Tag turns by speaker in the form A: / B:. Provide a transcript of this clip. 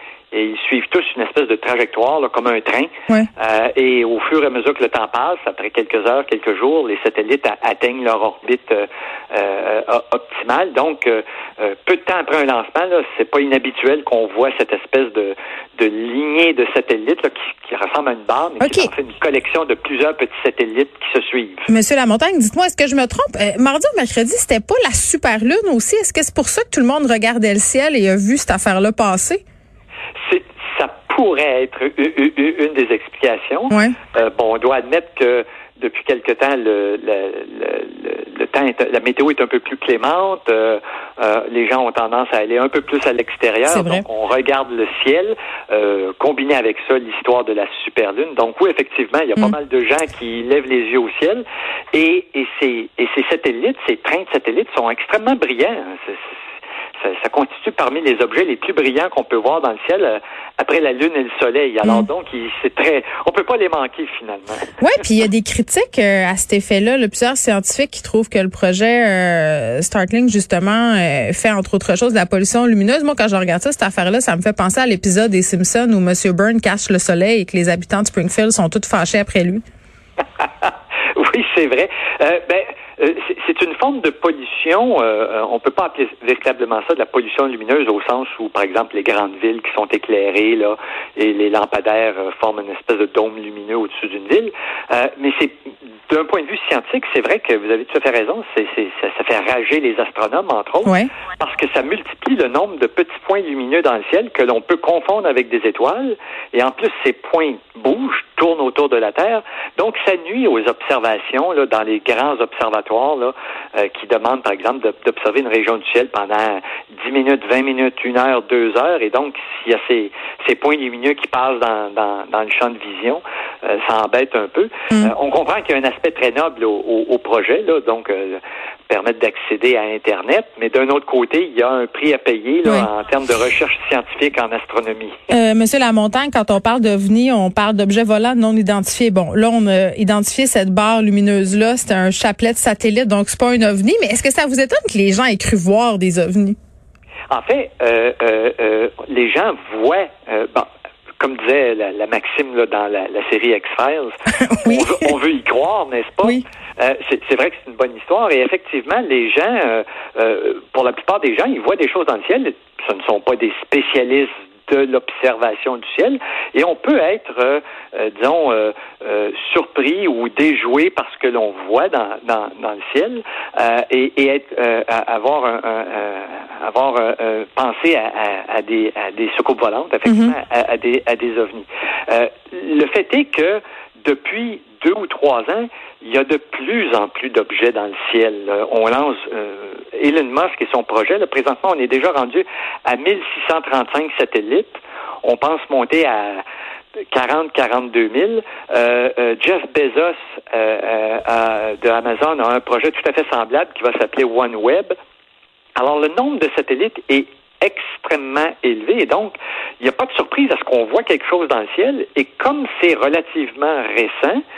A: et ils suivent tous une espèce de trajectoire comme un train. Euh, et au fur et à mesure que le temps passe, après quelques heures, quelques jours, les satellites atteignent leur orbite euh, euh, optimale. Donc, peu de temps après un lancement, c'est pas inhabituel qu'on voit cette espèce de, de lignée de satellites qui, ressemble à une barre, mais qui est en fait une collection de plusieurs petits satellites qui se suivent.
B: Monsieur Lamontagne, dites-moi, est-ce que je me trompe? mardi ou mercredi, c'était pas la super lune aussi? Est-ce que c'est pour ça que tout le monde regardait le ciel et a vu cette affaire-là passer?
A: Ça pourrait être une des explications. Euh, bon, on doit admettre que depuis quelque temps, le, le, le, temps, la météo est un peu plus clémente. Euh, euh, les gens ont tendance à aller un peu plus à l'extérieur. Donc, on regarde le ciel, combiné avec ça l'histoire de la superlune. Donc, oui, effectivement, il y a pas mm. mal de gens qui lèvent les yeux au ciel. Et, et, ces, et ces satellites, ces trains de satellites sont extrêmement brillants. Ça, constitue parmi les objets les plus brillants qu'on peut voir dans le ciel euh, après la lune et le soleil. Alors mm. donc, c'est très, on peut pas les manquer finalement.
B: Ouais, puis il y a des critiques euh, à cet effet-là. Plusieurs scientifiques qui trouvent que le projet euh, Starlink justement fait entre autres choses de la pollution lumineuse. Moi, quand je regarde ça, cette affaire-là, ça me fait penser à l'épisode des Simpsons où Monsieur Byrne cache le soleil et que les habitants de Springfield sont tous fâchés après lui.
A: oui, c'est vrai. ben, euh, c'est une forme de pollution. Euh, euh, on peut pas appeler véritablement ça de la pollution lumineuse au sens où, par exemple, les grandes villes qui sont éclairées là et les lampadaires forment une espèce de dôme lumineux au-dessus d'une ville. mais c'est d'un point de vue scientifique, c'est vrai que vous avez tout à fait raison. C'est, ça, ça, fait rager les astronomes entre autres, parce que ça multiplie le nombre de petits points lumineux dans le ciel que l'on peut confondre avec des étoiles. Et en plus, ces points bougent, tournent autour de la Terre. Donc, ça nuit aux observations là, dans les grands observatoires euh, qui demande, par exemple, d'observer une région du ciel pendant 10 minutes, 20 minutes, une heure, deux heures. Et donc, s'il y a ces, ces points lumineux qui passent dans, dans, le champ de vision, euh, ça embête un peu. Mm. Euh, on comprend qu'il y a un aspect très noble au, au, projet, là, donc permettre d'accéder à Internet, mais d'un autre côté, il y a un prix à payer là, en termes de recherche scientifique en astronomie.
B: Euh, Monsieur Lamontagne, quand on parle d'OVNI, on parle d'objets volants non identifiés. Bon, là, on a identifié cette barre lumineuse-là, c'est un chapelet de satellite, donc c'est pas un OVNI, mais est-ce que ça vous étonne que les gens aient cru voir des OVNIs?
A: En fait, euh, euh, euh les gens voient, euh, bon, comme disait la, Maxime là, dans la, série X-Files, on, veut, y croire, n'est-ce pas? Oui. Euh, c'est vrai que c'est une bonne histoire et effectivement, les gens, euh, euh, pour la plupart des gens, ils voient des choses dans le ciel. Ce ne sont pas des spécialistes de l'observation du ciel et on peut être, disons, surpris ou déjoué par ce que l'on voit dans, dans, dans, le ciel et, et, être, avoir, un, avoir pensé à, à, à, des, à des soucoupes volantes, effectivement, mm-hmm. à, à, des, à des ovnis. le fait est que depuis deux ou trois ans, il y a de plus en plus d'objets dans le ciel. On lance euh, Elon Musk et son projet. Là, présentement, on est déjà rendu à 1635 satellites. On pense monter à 40, 42 000. Euh, euh, Jeff Bezos euh, de Amazon a un projet tout à fait semblable qui va s'appeler OneWeb. Alors, le nombre de satellites est extrêmement élevé et donc il n'y a pas de surprise à ce qu'on voit quelque chose dans le ciel et comme c'est relativement récent,